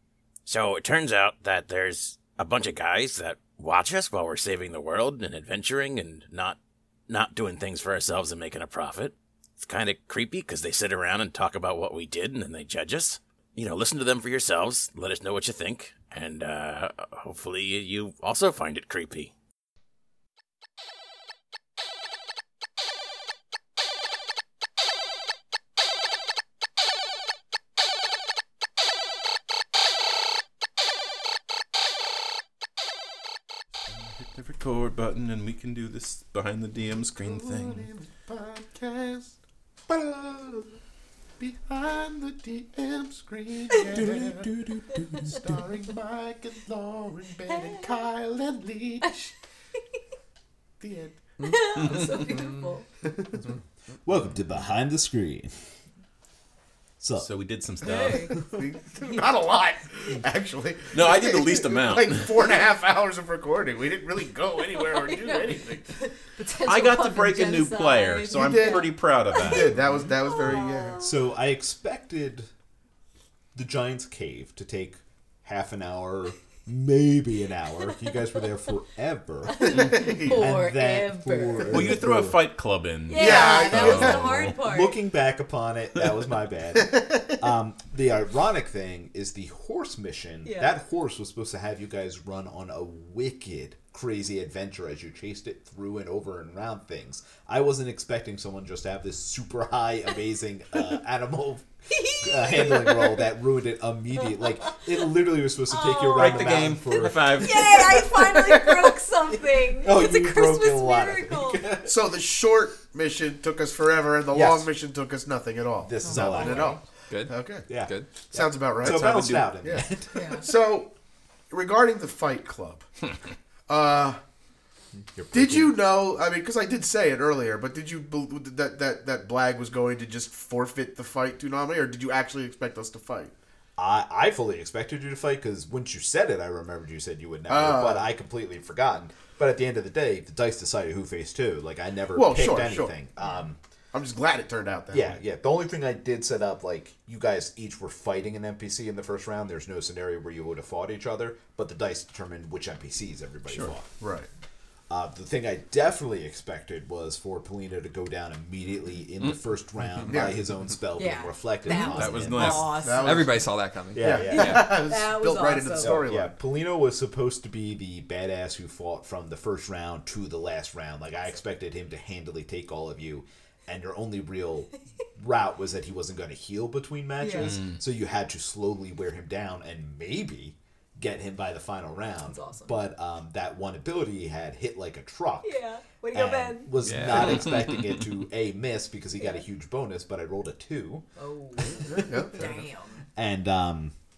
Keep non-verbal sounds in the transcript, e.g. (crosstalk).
so it turns out that there's a bunch of guys that watch us while we're saving the world and adventuring and not not doing things for ourselves and making a profit. It's kind of creepy because they sit around and talk about what we did and then they judge us. You know, listen to them for yourselves. Let us know what you think, and uh, hopefully you also find it creepy. Hit the record button and we can do this behind the DM screen thing. Podcast behind the DM screen. yeah. Starring Mike and Lauren, Ben and Kyle and Leach. the end. It's so (laughs) beautiful. Welcome to Behind the Screen. So, So we did some stuff. (laughs) (laughs) Not a lot, actually. No, I did the least amount. (laughs) Like four and a half hours of recording. We didn't really go anywhere or do anything. I got to break a new player, so I'm did. pretty proud of that. Yeah, that was that was very yeah. so I expected the Giant's Cave to take half an hour, maybe an hour. You guys were (laughs) there forever. forever. And that for- Well, you threw a fight club in. yeah, Yeah, that I was the know. hard part. Looking back upon it, that was my bad. Um, the ironic thing is the horse mission. Yeah. That horse was supposed to have you guys run on a wicked, crazy adventure as you chased it through and over and around things. I wasn't expecting someone just to have this super high, amazing uh, animal. Uh, handling roll that ruined it immediately. Like it literally was supposed to take you around Break the, the mountain game. (laughs) for. High five. Yay! I finally broke something. Oh, it's you a broke Christmas a lot of miracle. So the short mission took us forever, and the Yes. long mission took us nothing at all. This is all I Nothing at know. all. Good. Okay. Yeah. Good. Sounds about right. So it Sounds- balanced out in the Yeah. end. So, regarding the Fight (laughs) Club, uh, You're did breaking- you know? I mean, because I did say it earlier, but did you bel- that that that Blag was going to just forfeit the fight to Nami, or did you actually expect us to fight? I, I fully expected you to fight because once you said it, I remembered you said you would never, Uh. but I completely had forgotten. But at the end of the day, the dice decided who faced who. Like I never Well, picked sure, sure. anything. Um, I'm just glad it turned out that yeah, way. yeah. The only thing I did set up, like you guys each were fighting an NPC in the first round. There's no scenario where you would have fought each other, but the dice determined which NPCs everybody fought. Right. Uh, the thing I definitely expected was for Polino to go down immediately in the first round Mm. Yeah. by his own spell Yeah. being reflected. That on was That was him. nice. Awesome. That was- Everybody saw that coming. Yeah, (laughs) yeah. That was, That was built right into the awesome. storyline. Yeah, Polino was supposed to be the badass who fought from the first round to the last round. Like I expected him to handily take all of you, and your only real route was that he wasn't going to heal between matches, so you had to slowly wear him down and maybe get him by the final round. That's awesome. But um, that one ability he had hit like a truck. Yeah. Way to go, and Ben. Was Yeah. not expecting it to a miss because he got a huge bonus, but I rolled a two, Oh, Yeah. damn. and um,